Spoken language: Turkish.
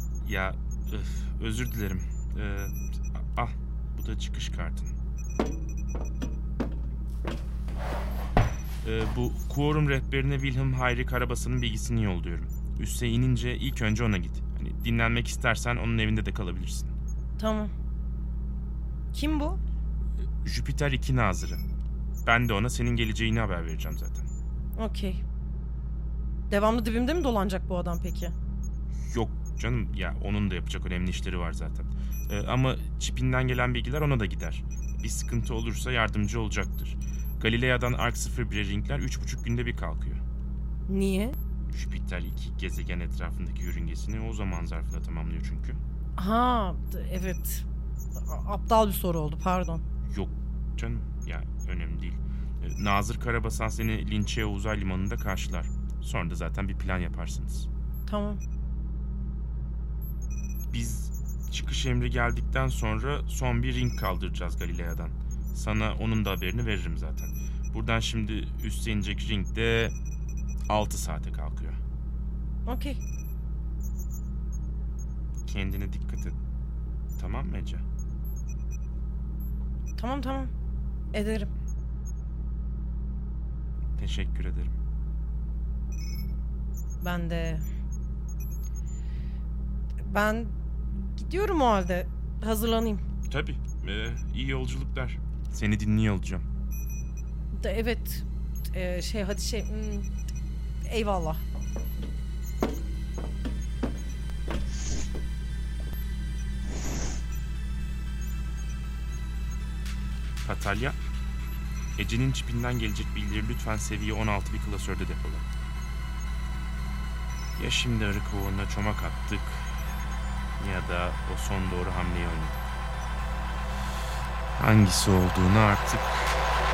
Ya öf, özür dilerim. Ee, al bu da çıkış kartın. Ee, bu quorum rehberine Wilhelm Hayri Karabasa'nın bilgisini yolluyorum. Üste inince ilk önce ona git. Hani dinlenmek istersen onun evinde de kalabilirsin. Tamam. Kim bu? Jüpiter 2 nazırı. Ben de ona senin geleceğini haber vereceğim zaten. Okey. Devamlı dibimde mi dolanacak bu adam peki? Yok canım ya onun da yapacak önemli işleri var zaten. Ee, ama çipinden gelen bilgiler ona da gider. Bir sıkıntı olursa yardımcı olacaktır. Galileo'dan Ark 01'e ringler 3,5 günde bir kalkıyor. Niye? Jüpiter 2 gezegen etrafındaki yörüngesini o zaman zarfında tamamlıyor çünkü. Ha, d- evet. A- aptal bir soru oldu, pardon. Yok canım ya önemli değil. Ee, Nazır Karabasan seni Linçe Uzay Limanı'nda karşılar. Sonra da zaten bir plan yaparsınız. Tamam. Biz çıkış emri geldikten sonra son bir ring kaldıracağız Galilea'dan. Sana onun da haberini veririm zaten. Buradan şimdi üste inecek ring de 6 saate kalkıyor. Okey. Kendine dikkat et. Tamam mı Ece? Tamam tamam. Ederim. Teşekkür ederim. Ben de... Ben gidiyorum o halde. Hazırlanayım. Tabii. Ee, iyi yolculuklar. Seni dinliyor olacağım. De, evet. Ee, şey hadi şey... hmm, Eyvallah. Patalya, Ece'nin çipinden gelecek bilgileri lütfen seviye 16 bir klasörde depola. Ya şimdi arı kovanına çomak attık ya da o son doğru hamleyi oynadık. Hangisi olduğunu artık